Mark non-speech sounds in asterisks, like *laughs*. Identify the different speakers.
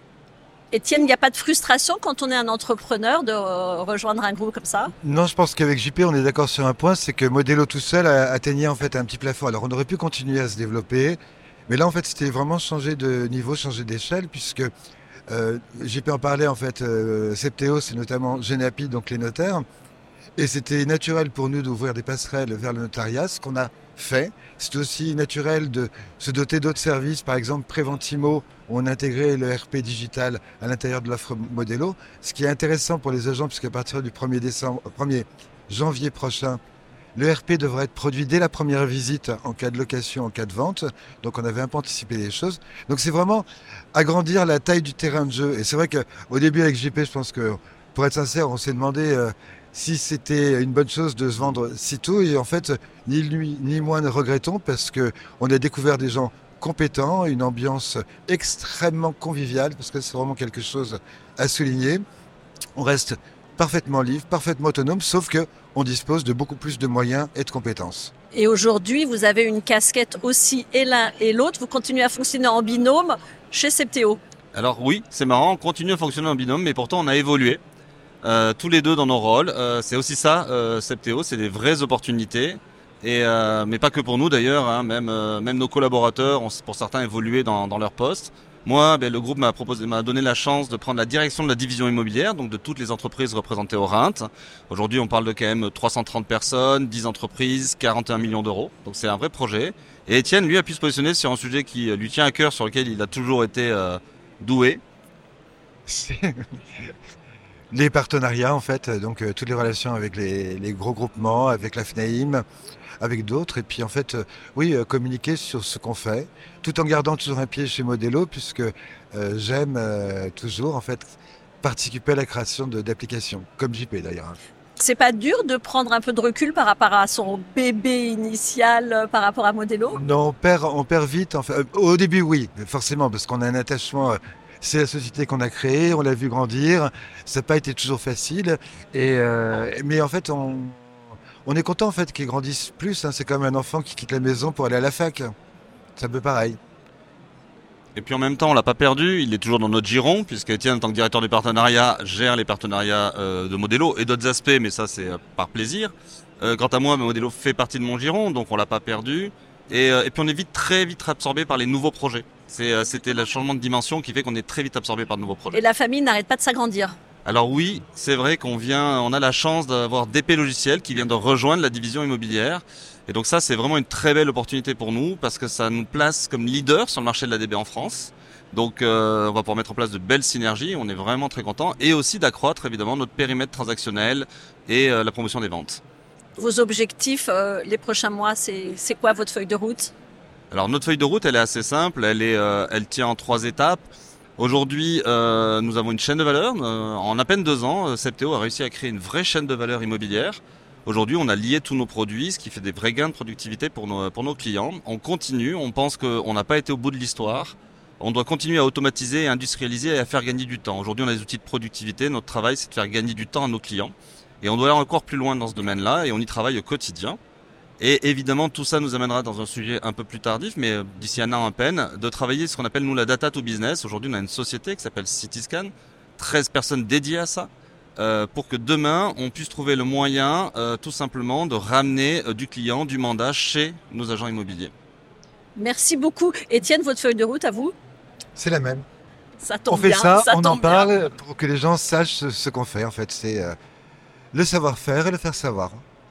Speaker 1: Étienne, il n'y a pas de frustration quand on est un entrepreneur de euh, rejoindre un groupe comme ça?
Speaker 2: Non, je pense qu'avec JP, on est d'accord sur un point, c'est que Modelo tout seul atteignait en fait un petit plafond. Alors, on aurait pu continuer à se développer, mais là, en fait, c'était vraiment changer de niveau, changer d'échelle, puisque euh, JP en parlait, en fait, euh, Septéo, c'est notamment Genapi, donc les notaires, et c'était naturel pour nous d'ouvrir des passerelles vers le notariat, ce qu'on a fait. C'est aussi naturel de se doter d'autres services, par exemple Préventimo, où on a intégré le RP digital à l'intérieur de l'offre Modelo. Ce qui est intéressant pour les agents, puisqu'à partir du 1er, décembre, 1er janvier prochain, le RP devrait être produit dès la première visite en cas de location, en cas de vente. Donc on avait un peu anticipé les choses. Donc c'est vraiment agrandir la taille du terrain de jeu. Et c'est vrai qu'au début avec JP, je pense que, pour être sincère, on s'est demandé euh, si c'était une bonne chose de se vendre si tôt. Et en fait, ni lui ni moi ne regrettons parce que on a découvert des gens compétents, une ambiance extrêmement conviviale, parce que c'est vraiment quelque chose à souligner. On reste parfaitement libre, parfaitement autonome, sauf que on dispose de beaucoup plus de moyens et de compétences.
Speaker 1: Et aujourd'hui, vous avez une casquette aussi et l'un et l'autre. Vous continuez à fonctionner en binôme chez Septéo.
Speaker 3: Alors oui, c'est marrant, on continue à fonctionner en binôme, mais pourtant on a évolué. Euh, tous les deux dans nos rôles. Euh, c'est aussi ça, euh, Septéo, c'est des vraies opportunités. Et euh, mais pas que pour nous d'ailleurs, hein, même euh, même nos collaborateurs ont pour certains évolué dans, dans leur poste. Moi, ben, le groupe m'a proposé, m'a donné la chance de prendre la direction de la division immobilière, donc de toutes les entreprises représentées au RINT. Aujourd'hui, on parle de quand même 330 personnes, 10 entreprises, 41 millions d'euros. Donc c'est un vrai projet. Et Étienne, lui, a pu se positionner sur un sujet qui euh, lui tient à cœur, sur lequel il a toujours été doué. *laughs*
Speaker 2: Les partenariats en fait, donc euh, toutes les relations avec les, les gros groupements, avec la FNAIM, avec d'autres, et puis en fait, euh, oui, euh, communiquer sur ce qu'on fait, tout en gardant toujours un pied chez Modelo, puisque j'aime toujours en fait participer à la création d'applications, comme JP d'ailleurs. hein.
Speaker 1: C'est pas dur de prendre un peu de recul par rapport à son bébé initial, par rapport à Modelo?
Speaker 2: Non, on perd, on perd vite. Au début, oui, forcément, parce qu'on a un attachement. C'est la société qu'on a créée, on l'a vu grandir. Ça n'a pas été toujours facile. Euh, mais en fait, on, est content en fait qu'il grandisse plus. hein. C'est comme un enfant qui quitte la maison pour aller à la fac. C'est un peu pareil.
Speaker 3: Et puis en même temps, on l'a pas perdu, il est toujours dans notre giron, puisque Étienne, en tant que directeur du partenariat, gère les partenariats euh, de Modelo et d'autres aspects, mais ça c'est euh, par plaisir. Quant à moi, Modelo fait partie de mon giron, donc on l'a pas perdu. Et, et puis on est vite, très vite absorbé par les nouveaux projets. Euh, c'était le changement de dimension qui fait qu'on est très vite absorbé par de nouveaux projets.
Speaker 1: Et la famille n'arrête pas de s'agrandir.
Speaker 3: Alors oui, c'est vrai qu'on vient, on a la chance d'avoir DP Logiciel qui vient de rejoindre la division immobilière. Et donc ça, c'est vraiment une très belle opportunité pour nous parce que ça nous place comme leader sur le marché de la DB en France. Donc euh, on va pouvoir mettre en place de belles synergies, on est vraiment très content et aussi d'accroître évidemment notre périmètre transactionnel et euh, la promotion des ventes.
Speaker 1: Vos objectifs euh, les prochains mois, c'est c'est quoi votre feuille de route?
Speaker 3: Alors notre feuille de route, elle est assez simple, elle est, euh, elle tient en trois étapes. Aujourd'hui, euh, nous avons une chaîne de valeur. Euh, en à peine deux ans, Septéo a réussi à créer une vraie chaîne de valeur immobilière. Aujourd'hui, on a lié tous nos produits, ce qui fait des vrais gains de productivité pour nos, pour nos clients. On continue, on pense qu'on n'a pas été au bout de l'histoire. On doit continuer à automatiser, à industrialiser et à faire gagner du temps. Aujourd'hui, on a des outils de productivité. Notre travail, c'est de faire gagner du temps à nos clients. Et on doit aller encore plus loin dans ce domaine-là et on y travaille au quotidien. Et évidemment, tout ça nous amènera dans un sujet un peu plus tardif, mais euh, d'ici un an à peine, de travailler ce qu'on appelle nous la data to business. Aujourd'hui, on a une société qui s'appelle Cityscan, 13 personnes dédiées à ça, euh, pour que demain, on puisse trouver le moyen, euh, tout simplement, de ramener euh, du client, du mandat chez nos agents immobiliers.
Speaker 1: Merci beaucoup. Étienne, votre feuille de route à vous
Speaker 2: C'est la même.
Speaker 1: Ça tombe
Speaker 2: On fait
Speaker 1: bien.
Speaker 2: ça, on en
Speaker 1: bien.
Speaker 2: parle pour que les gens sachent ce, ce qu'on fait. En fait, c'est euh, le savoir-faire et le faire savoir.